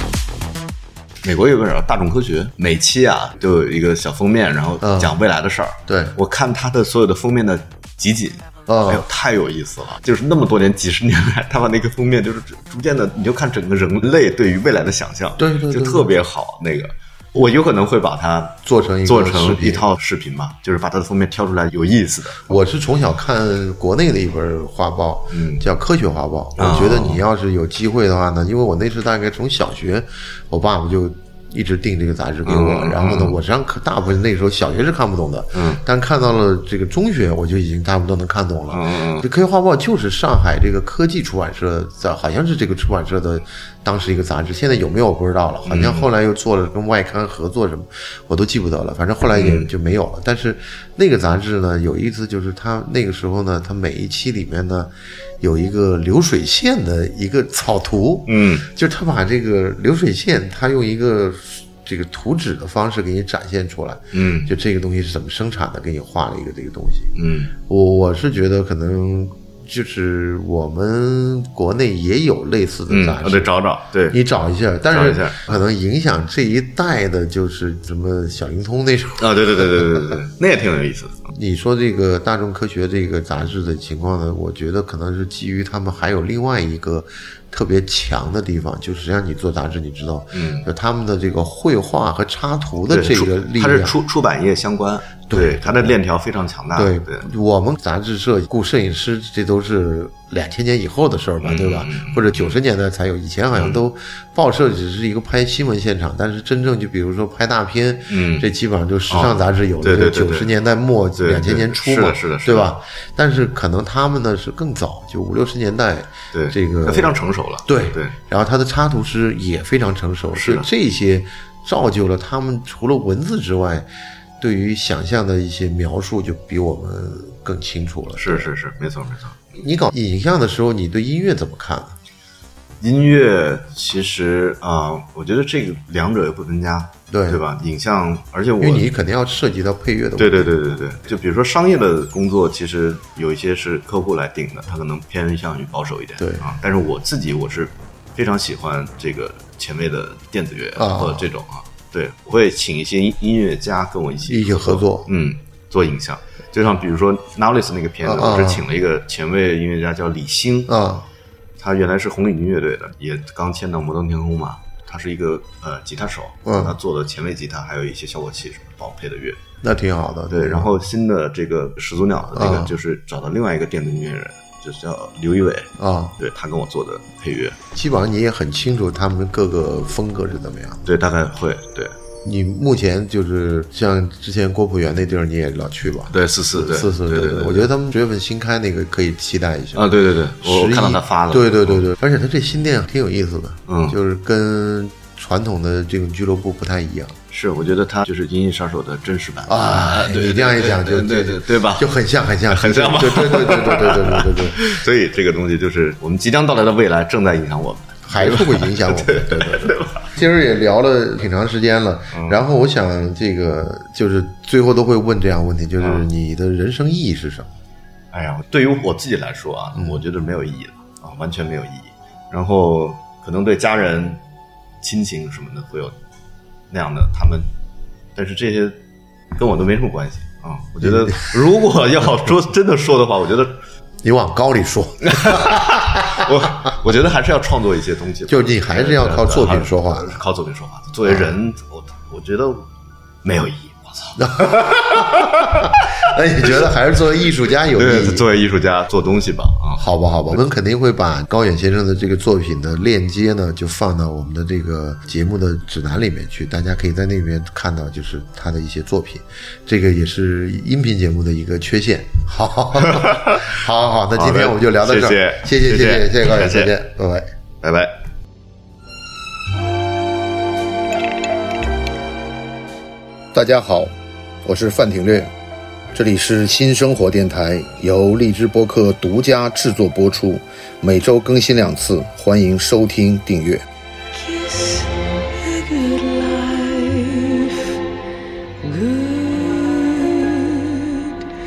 美国有个人大众科学，每期啊都有一个小封面，然后嗯讲未来的事儿。对我看他的所有的封面的集锦。嗯哎呦，太有意思了！就是那么多年，几十年来，他把那个封面就是逐渐的，你就看整个人类对于未来的想象，对对对就特别好。那个，我有可能会把它做成一个做视成频一套视频吧，就是把它的封面挑出来有意思的。我是从小看国内的一本画报，嗯叫《科学画报》。哦我觉得你要是有机会的话呢，因为我那时大概从小学，我爸爸就一直订这个杂志给我，嗯然后呢，嗯我实际上可大部分那时候小学是看不懂的，嗯，但看到了这个中学，我就已经大部分都能看懂了。嗯嗯这《科学画报》就是上海这个科技出版社在，好像是这个出版社的当时一个杂志，现在有没有我不知道了，好嗯像后来又做了跟外刊合作什么，我都记不得了，反正后来也嗯就没有了。但是那个杂志呢，有意思就是它那个时候呢，它每一期里面呢有一个流水线的一个草图，嗯，就是他把这个流水线，他用一个这个图纸的方式给你展现出来，嗯就这个东西是怎么生产的，给你画了一个这个东西。嗯，我我是觉得可能就是我们国内也有类似的嗯，杂我志，得找找，对，你找一下，找但一是下可能影响这一代的就是什么小灵通那种。啊，对对对对对对对，那也挺有意思的。你说这个大众科学这个杂志的情况呢，我觉得可能是基于他们还有另外一个特别强的地方，就是实际上你做杂志，你知道，嗯，就他们的这个绘画和插图的对，这出个力量，它是出出版业相关，对，它的链条非常强大，对啊对，我们杂志社雇摄影师，这都是两千年以后的事儿吧，嗯对吧？或者九十年代才有，以前好像都报社只是一个拍新闻现场，但是真正就比如说拍大片，嗯哦这基本上就时尚杂志有对了，对就对九对十年代末对两对千年初嘛，是的是的是的对吧？但是可能他们呢是更早，就五六十年代，对，这个它非常成熟了，对对，然后他的插图师也非常成熟，是所以的这些造就了他们除了文字之外，对于想象的一些描述就比我们更清楚了。是是是，没错没错。你搞影像的时候，你对音乐怎么看呢？音乐其实啊、我觉得这个两者也不分家，对对吧？影像，而且我因为你肯定要涉及到配乐的问题。对对对对对，就比如说商业的工作，其实有一些是客户来定的，他可能偏向于保守一点，对啊。但是我自己我是非常喜欢这个前卫的电子乐啊和这种啊，对，我会请一些音音乐家跟我一起一起合作嗯，做影像。就像比如说《Nolis》那个片子，啊啊我是请了一个前卫音乐家叫李星，啊，他原来是红领巾乐队的，也刚签到摩登天空嘛。他是一个呃吉他手，嗯他做的前卫吉他，还有一些效果器什么帮我配的乐。那挺好的。对，然后新的这个始祖鸟的这个嗯啊就是找到另外一个电子音乐人，就是叫刘一伟，啊，对他跟我做的配乐，基本上你也很清楚他们各个风格是怎么样的。对，大概会对你目前就是像之前郭浦园那地儿，你也老去吧？对四四对是是，对对对，我觉得他们九月份新开那个可以期待一下啊，对对对，我我十一看到他发了，对对对对，而且他这新店挺有意思的，嗯就是跟传统的这种俱乐部不太一样是我觉得他就是《银翼杀手》的真实版啊。对你这样一讲就对对对对吧？就很像很像很像吧对对对对对对对对对 对，所以这个东西就是我们即将到来的未来正在影响我们，还是会影响我们，对对对对。今儿也聊了挺长时间了，嗯然后我想这个就是最后都会问这样的问题，就是嗯你的人生意义是什么？哎呀，对于我自己来说啊，嗯我觉得没有意义了啊，完全没有意义。然后可能对家人、亲情什么的会有那样的他们，但是这些跟我都没什么关系啊。我觉得如果要说真的说的话，我觉得 你往高里说， 我我觉得还是要创作一些东西吧，呃就是你还是要靠作品说话的靠作品说话。作为人，我我觉得没有意义。我操！那你觉得还是作为艺术家有意义？作为艺术家做东西吧啊，好吧，好吧，我们肯定会把高远先生的这个作品的链接呢，就放到我们的这个节目的指南里面去，大家可以在那边看到就是他的一些作品，这个也是音频节目的一个缺陷。好，好，好，好，那今天我们就聊到这儿，谢谢，谢谢谢，谢谢谢谢高远，谢再谢见，拜拜。拜拜。大家好，我是范廷略，这里是新生活电台，由荔枝播客独家制作播出，每周更新两次，欢迎收听订阅。 kiss a good life.